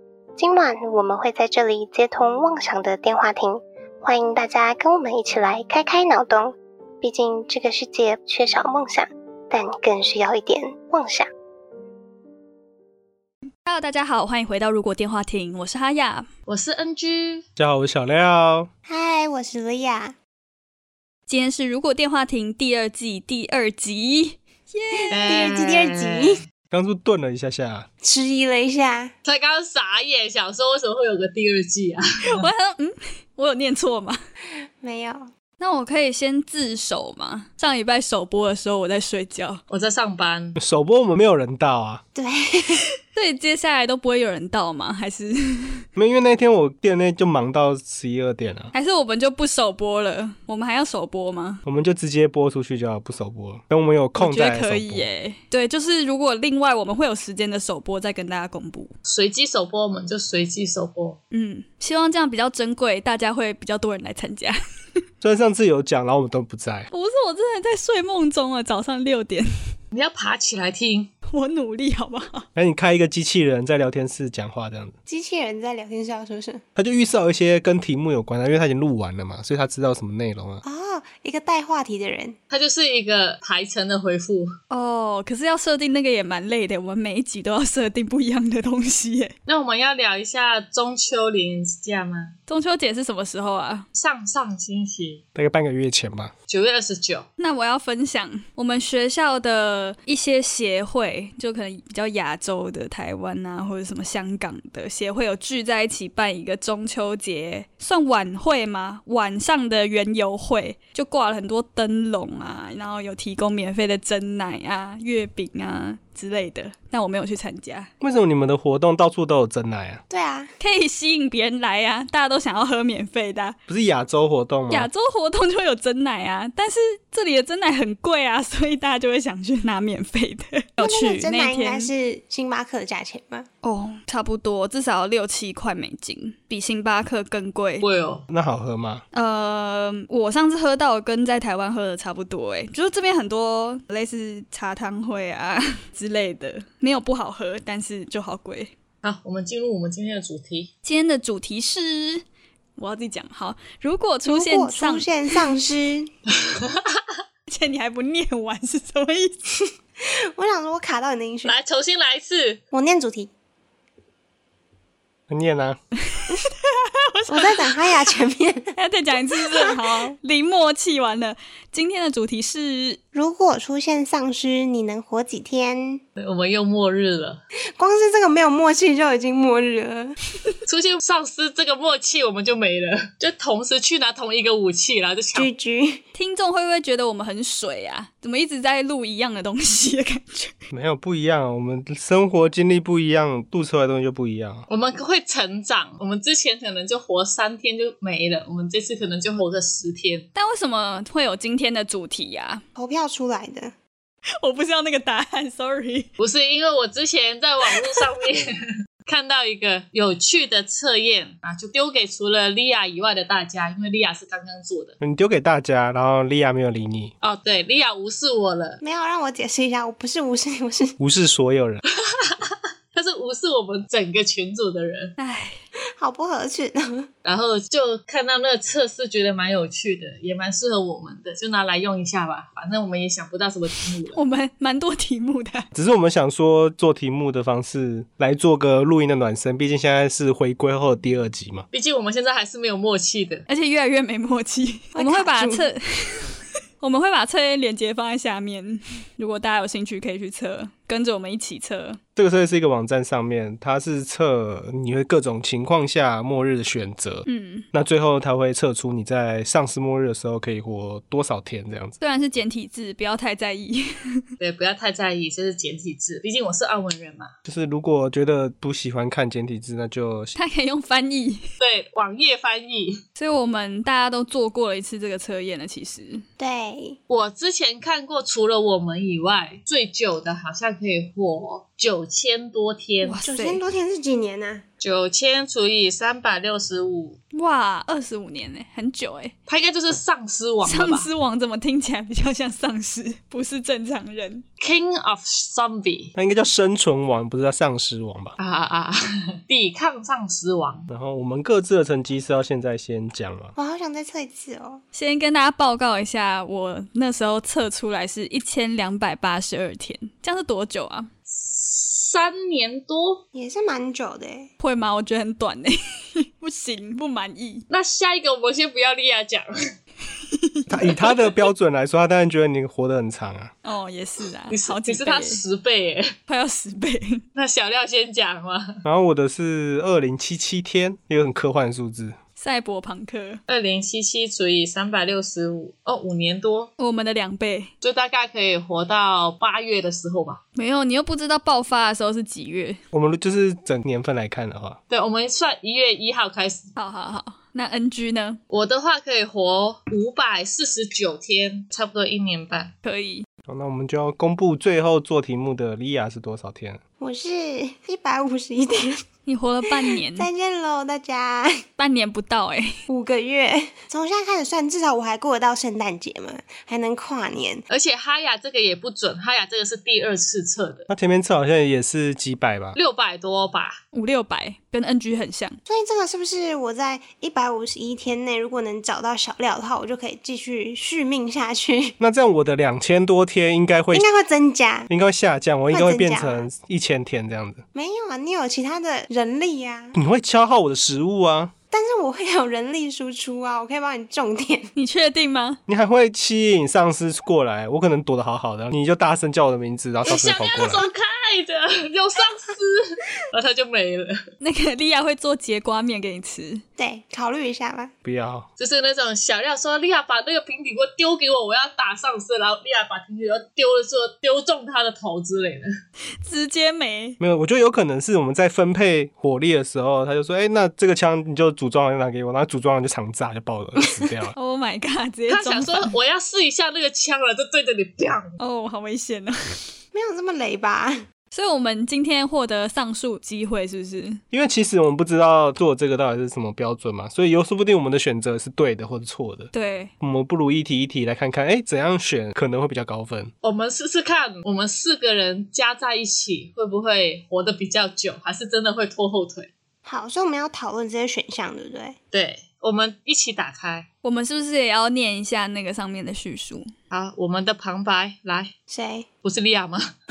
今晚我们会在这里接通妄想的电话亭，欢迎大家跟我们一起来开开脑洞。毕竟这个世界缺少梦想，但更需要一点妄想。 Hello，大家好，欢迎回到《如果电话亭》，我是哈雅。我是 NG，大家好，我是小廖。嗨，我是莉亚。今天是《如果电话亭》第二季第二集，第第二季第二哎集，刚是不是顿了一下下，迟疑了一下，才刚傻眼，想说为什么会有个第二季啊？我还想，嗯，我有念错吗？没有。那我可以先自首吗？上礼拜首播的时候我在睡觉，我在上班，首播我们没有人到啊， 对，所以接下来都不会有人到吗？还是 ，没有因为那天我店内就忙到十一二点了啊还是我们就不首播了？我们还要首播吗？我们就直接播出去就好，不首播了，等我们有我空觉再得来首播。可以耶、对，就是如果另外我们会有时间的首播再跟大家公布。随机首播，我们就随机首播。嗯，希望这样比较珍贵，大家会比较多人来参加。 虽然上次有讲，然后我们都不在，不是，我真的在睡梦中啊，早上六点，你要爬起来听，我努力好不好？那哎你开一个机器人在聊天室讲话这样子，机器人在聊天室要说什么？他就预设一些跟题目有关的，因为他已经录完了嘛，所以他知道什么内容啊。哦，一个带话题的人，它就是一个排程的回复。 哦，可是要设定那个也蛮累的，我们每一集都要设定不一样的东西耶。那我们要聊一下中秋连假吗？ 中秋节是什么时候啊？上上星期大概半个月前吧，九月二十九，那我要分享我们学校的一些协会，就可能比较亚洲的台湾啊，或者什么香港的协会有聚在一起办一个中秋节算晚会吗？晚上的园游会就挂了很多灯笼啊，然后有提供免费的蒸奶啊、月饼啊之类的。那我没有去参加，为什么你们的活动到处都有真奶啊？对啊，可以吸引别人来啊，大家都想要喝免费的啊、不是亚洲活动吗？亚洲活动就会有真奶啊，但是这里的真奶很贵啊，所以大家就会想去拿免费的。有 那那去个真那奶一应该天是星巴克的价钱吧？哦，差不多至少六七块美金，比星巴克更贵。贵哦，那好喝吗？呃，我上次喝到跟在台湾喝的差不多、欸，就是这边很多类似茶汤会啊 之类的，没有不好喝，但是就好贵。好，我们进入我们今天的主题。今天的主题是，我要自己讲好。如果出如现果上，出现丧尸，而且你还不念完是什么意思？我想说我卡到你的音讯，来，重新来一次。我念主题，念啊，我在讲哈雅前面。 要再讲一次是不是？好，零默契完了。今天的主题是如果出现丧尸，你能活几天？我们又末日了，光是这个没有默契就已经末日了。出现丧尸这个默契我们就没了，就同时去拿同一个武器，然后就抢。居居，听众会不会觉得我们很水啊？怎么一直在录一样的东西的感觉？没有不一样，我们生活经历不一样，录出来的东西就不一样。我们会成长，我们之前可能就活三天就没了，我们这次可能就活个十天。 但为什么会有今天的主题啊呀、投票出来的， 我不知道那个答案，sorry。不是因为我之前在网络上面看到一个有趣的测验啊，就丢给除了莉亚以外的大家，因为莉亚是刚刚做的。你丢给大家，然后莉亚没有理你，哦，对，莉亚无视我了，没有让我解释一下，我不是无视你，我是无视所有人。她是无视我们整个群组的人。唉，好不合群哦的。然后就看到那个测试，觉得蛮有趣的，也蛮适合我们的，就拿来用一下吧。反正我们也想不到什么题目了。我们蛮多题目的。只是我们想说，做题目的方式来做个录音的暖身，毕竟现在是回归后的第二集嘛。毕竟我们现在还是没有默契的。而且越来越没默契。我们 会把测，我们会把测验链接放在下面，如果大家有兴趣可以去测，跟着我们一起测。这个测验是一个网站上面，它是测你会各种情况下末日的选择，嗯，那最后它会测出你在丧尸末日的时候可以活多少天这样子。虽然是简体字，不要太在 意。对，不要太在意，这是简体字，毕竟我是澳门人嘛。就是如果觉得不喜欢看简体字，那就它可以用翻译，对，网页翻译。所以我们大家都做过了一次这个测验了。其实对，我之前看过，除了我们以外，最久的好像可以活九千多天，哇九塞，千多天是几年啊呢、九千除以三百六十五，哇，二十五年呢，很久哎。他应该就是丧尸王了丧吧尸王怎么听起来比较像丧尸， 不是正常人？ ？King of Zombie 那应该叫生存王，不是叫丧尸王吧？啊啊！啊抵抗丧尸王，然后我们各自的成绩是要现在先讲嘛？我好想再测一次哦。先跟大家报告一下，我那时候测出来是一千两百八十二天，这样是多久啊？三年多。也是蛮久的欸诶，会吗？我觉得很短呢、 不行，不满意。那下一个我们先不要莉亚讲，他 以他的标准来说，他当然觉得你活得很长啊。哦，也是啊你，是好几你倍是他十倍耶，快要十倍。 那小廖先讲嘛。然后我的是二零七七天，一个很科幻的数字。赛博朋克，二零七七除以三百六十五，哦，五年多，我们的两倍。就大概可以活到八月的时候吧。没有，你又不知道爆发的时候是几月。我们就是整年份来看的话，对，我们算一月一号开始。好好好，那 NG 呢？我的话可以活五百四十九天，差不多一年半。可以，好，那我们就要公布最后做题目的莉亚是多少天了。我是 一百五十一天，你活了半年，再见喽，大家。半年不到哎、五个月，从现在开始算，至少我还过得到圣诞节嘛，还能跨年。而且哈雅这个也不准，哈雅这个是第二次测的，那前面测好像也是几百吧？六百多吧。五六百，跟 NG 很像。所以这个是不是我在一百五十一天内，如果能找到小料的话，我就可以继续续命下去，应那这样我的两千多天应该会该会增加。应该会下降，我应该会变会成一千天这样子。没有啊，你有其他的人力呀、啊，你会消耗我的食物啊，但是我会有人力输出啊，我可以帮你种田。你确定吗？ 你还会吸引丧尸过来。我可能躲得好好的，你就大声叫我的名字，然后丧尸小跑廖过那来。种开的 有丧尸，然后他就没了，那个莉亚会做节瓜面给你吃，对，考虑一下吧。不要，就是那种小廖说莉亚把那个平底锅丢给我，我要打丧尸，然后莉亚把平底锅丢的时候丢中他的头之类的。直接没。。没有，我觉得有可能是我们在分配火力的时候，他就说：“哎、那这个枪你就组装完拿给我，然后组装完就常炸就爆了，就死掉了 Oh my god！直接他中想说反我要试一下那个枪了，就对着你砰。哦，好危险哦。没有这么雷吧？ 所以我们今天获得上述机会，是不是？”因为其实我们不知道做这个到底是什么标准嘛，所以有说不定我们的选择是对的或者错的。对，我们不如一题一题来看看，哎、怎样选可能会比较高分。 我们试试看，我们四个人加在一起会不会活得比较久，还是真的会拖后腿？好，所以我们要讨论这些选项，对不对？对，我们一起打开。我们是不是也要念一下那个上面的叙述？好，我们的旁白来，谁？不是莉亚 吗？